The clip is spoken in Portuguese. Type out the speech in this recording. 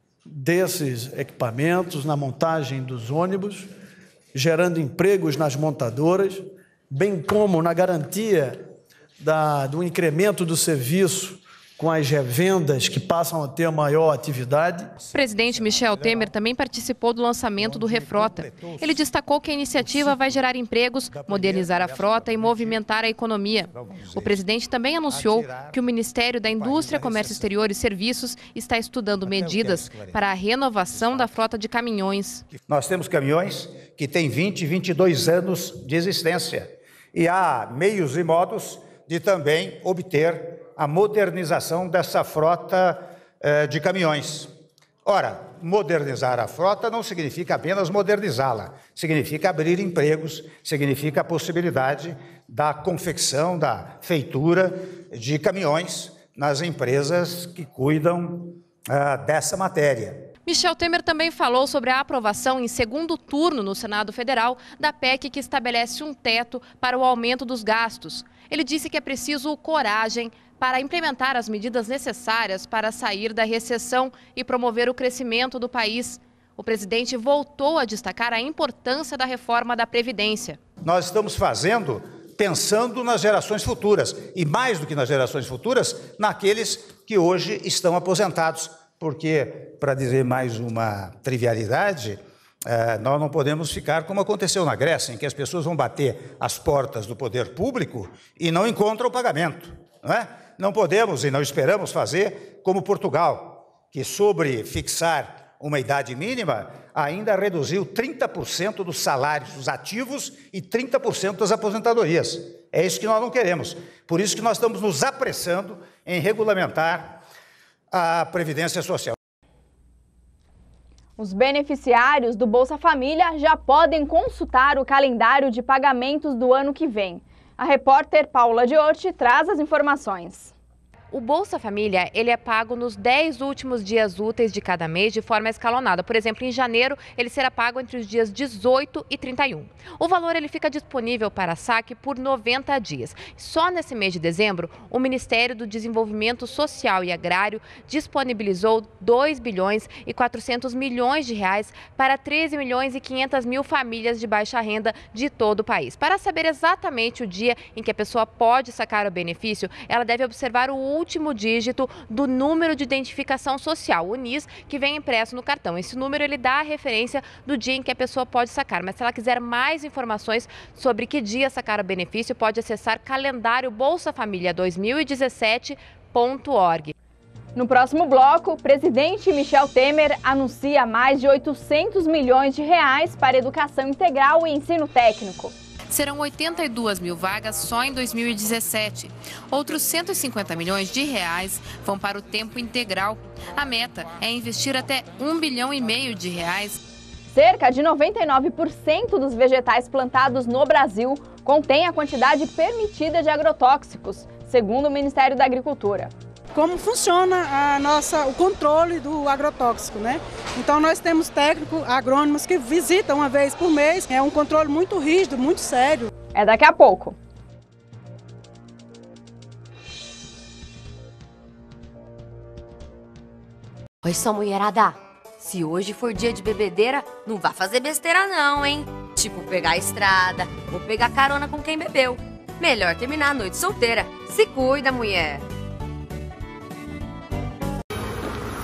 desses equipamentos, na montagem dos ônibus, gerando empregos nas montadoras, bem como na garantia da, do incremento do serviço com as revendas que passam a ter maior atividade. O presidente Michel Temer também participou do lançamento do Refrota. Ele destacou que a iniciativa vai gerar empregos, modernizar a frota e movimentar a economia. O presidente também anunciou que o Ministério da Indústria, Comércio Exterior e Serviços está estudando medidas para a renovação da frota de caminhões. Nós temos caminhões que têm 20, 22 anos de existência e há meios e modos de também obter a modernização dessa frota eh, de caminhões. Ora, modernizar a frota não significa apenas modernizá-la, significa abrir empregos, significa a possibilidade da confecção, da feitura de caminhões nas empresas que cuidam ah, dessa matéria. Michel Temer também falou sobre a aprovação em segundo turno no Senado Federal da PEC que estabelece um teto para o aumento dos gastos. Ele disse que é preciso coragem para implementar as medidas necessárias para sair da recessão e promover o crescimento do país. O presidente voltou a destacar a importância da reforma da Previdência. Nós estamos fazendo pensando nas gerações futuras e, mais do que nas gerações futuras, naqueles que hoje estão aposentados porque, para dizer mais uma trivialidade, eh, nós não podemos ficar como aconteceu na Grécia, em que as pessoas vão bater as portas do poder público e não encontram o pagamento. Não, é? não podemos e não esperamos fazer como Portugal, que sobre fixar uma idade mínima, ainda reduziu 30% dos salários dos ativos e 30% das aposentadorias. É isso que nós não queremos. Por isso que nós estamos nos apressando em regulamentar a Previdência Social. Os beneficiários do Bolsa Família já podem consultar o calendário de pagamentos do ano que vem. A repórter Paula Diotti traz as informações. O Bolsa Família ele é pago nos 10 últimos dias úteis de cada mês de forma escalonada. Por exemplo, em janeiro ele será pago entre os dias 18 e 31. O valor ele fica disponível para saque por 90 dias. Só nesse mês de dezembro, o Ministério do Desenvolvimento Social e Agrário disponibilizou 2 bilhões e 400 milhões de reais para 13 milhões e 500 mil famílias de baixa renda de todo o país. Para saber exatamente o dia em que a pessoa pode sacar o benefício, ela deve observar o último dígito do número de identificação social, o NIS, que vem impresso no cartão. Esse número ele dá a referência do dia em que a pessoa pode sacar. Mas se ela quiser mais informações sobre que dia sacar o benefício, pode acessar calendário Bolsa Família 2017.org. No próximo bloco, o presidente Michel Temer anuncia mais de 800 milhões de reais para educação integral e ensino técnico serão 82 mil vagas só em 2017. Outros 150 milhões de reais vão para o tempo integral. A meta é investir até 1 bilhão e meio de reais. Cerca de 99% dos vegetais plantados no Brasil contêm a quantidade permitida de agrotóxicos, segundo o Ministério da Agricultura como funciona a nossa, o controle do agrotóxico, né? Então nós temos técnicos agrônomos que visitam uma vez por mês, é um controle muito rígido, muito sério. É daqui a pouco. Oi, só mulherada. Se hoje for dia de bebedeira, não vá fazer besteira não, hein? Tipo pegar a estrada ou pegar carona com quem bebeu. Melhor terminar a noite solteira. Se cuida, mulher.